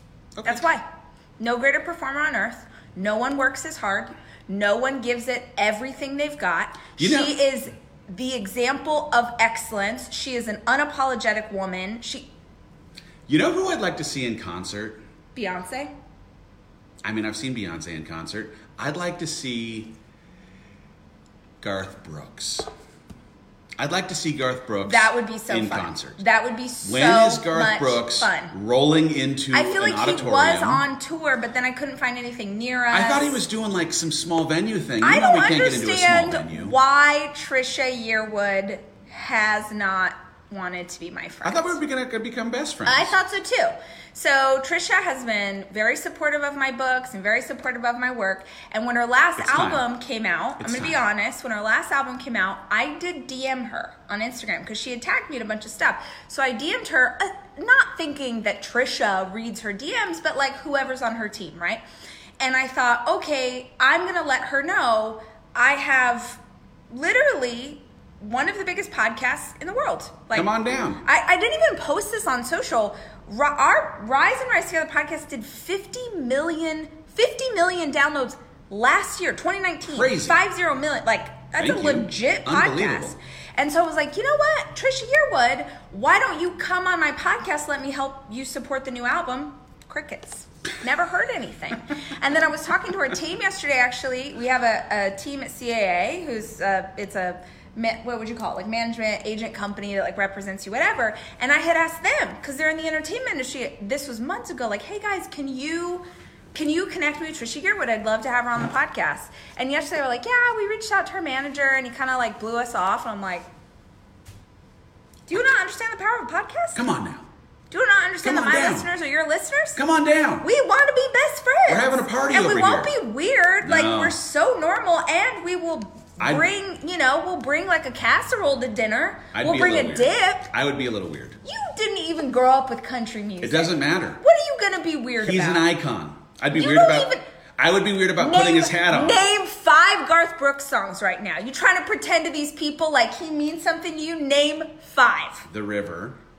Okay. That's why. No greater performer on earth. No one works as hard. No one gives it everything they've got. You she know- is the example of excellence. She is an unapologetic woman. She You know who I'd like to see in concert? Beyonce. I mean, I've seen Beyonce in concert. I'd like to see Garth Brooks. I'd like to see Garth Brooks. That would be so in fun. concert. That would be so when is much Garth Brooks fun. rolling into I feel an like he auditorium? was on tour, but then I couldn't find anything near us. I thought he was doing like some small venue thing. You I know don't we can't get into a small venue. understand why Trisha Yearwood has not wanted to be my friend. I thought we were gonna, gonna become best friends. I thought so too. So Trisha has been very supportive of my books and very supportive of my work. And when her last It's time. album came out, It's I'm gonna be time. honest. When her last album came out, I did DM her on Instagram because she had tagged me in a bunch of stuff. So I DM'd her, uh, not thinking that Trisha reads her DMs, but like whoever's on her team, right? And I thought, okay, I'm gonna let her know I have literally one of the biggest podcasts in the world. Like, Come on down. I, I didn't even post this on social. Ri- Our Rise and Rise Together podcast did 50 million, 50 million downloads last year, 2019. Crazy. 50 million. Like, that's Thank a you. legit podcast. Unbelievable. And so I was like, you know what, Trisha Yearwood, why don't you come on my podcast? Let me help you support the new album. Crickets. Never heard anything. and then I was talking to our team yesterday. Actually, we have a, a team at CAA who's uh, it's a ma- what would you call it like management agent company that like represents you whatever. And I had asked them because they're in the entertainment industry. This was months ago. Like, hey guys, can you can you connect me with Trisha Yearwood? I'd love to have her on the podcast. And yesterday they were like, yeah, we reached out to her manager and he kind of like blew us off. And I'm like, do you not understand the power of a podcast? Come on now. do you not understand that Come my on down. listeners are your listeners? Come on down. we want to be best friends. We're having a party and we over won't here. be weird. Like No. we're so normal, and we will I'd- bring you know we'll bring like a casserole to dinner. I'd we'll be bring a, little weird. dip. I would be a little weird. You didn't even grow up with country music. It doesn't matter. What are you gonna be weird He's about? an icon. I'd be You weird don't about. even- I would be weird about putting his hat on. Name five Garth Brooks songs right now. You trying to pretend to these people like he means something? to You name five. The river.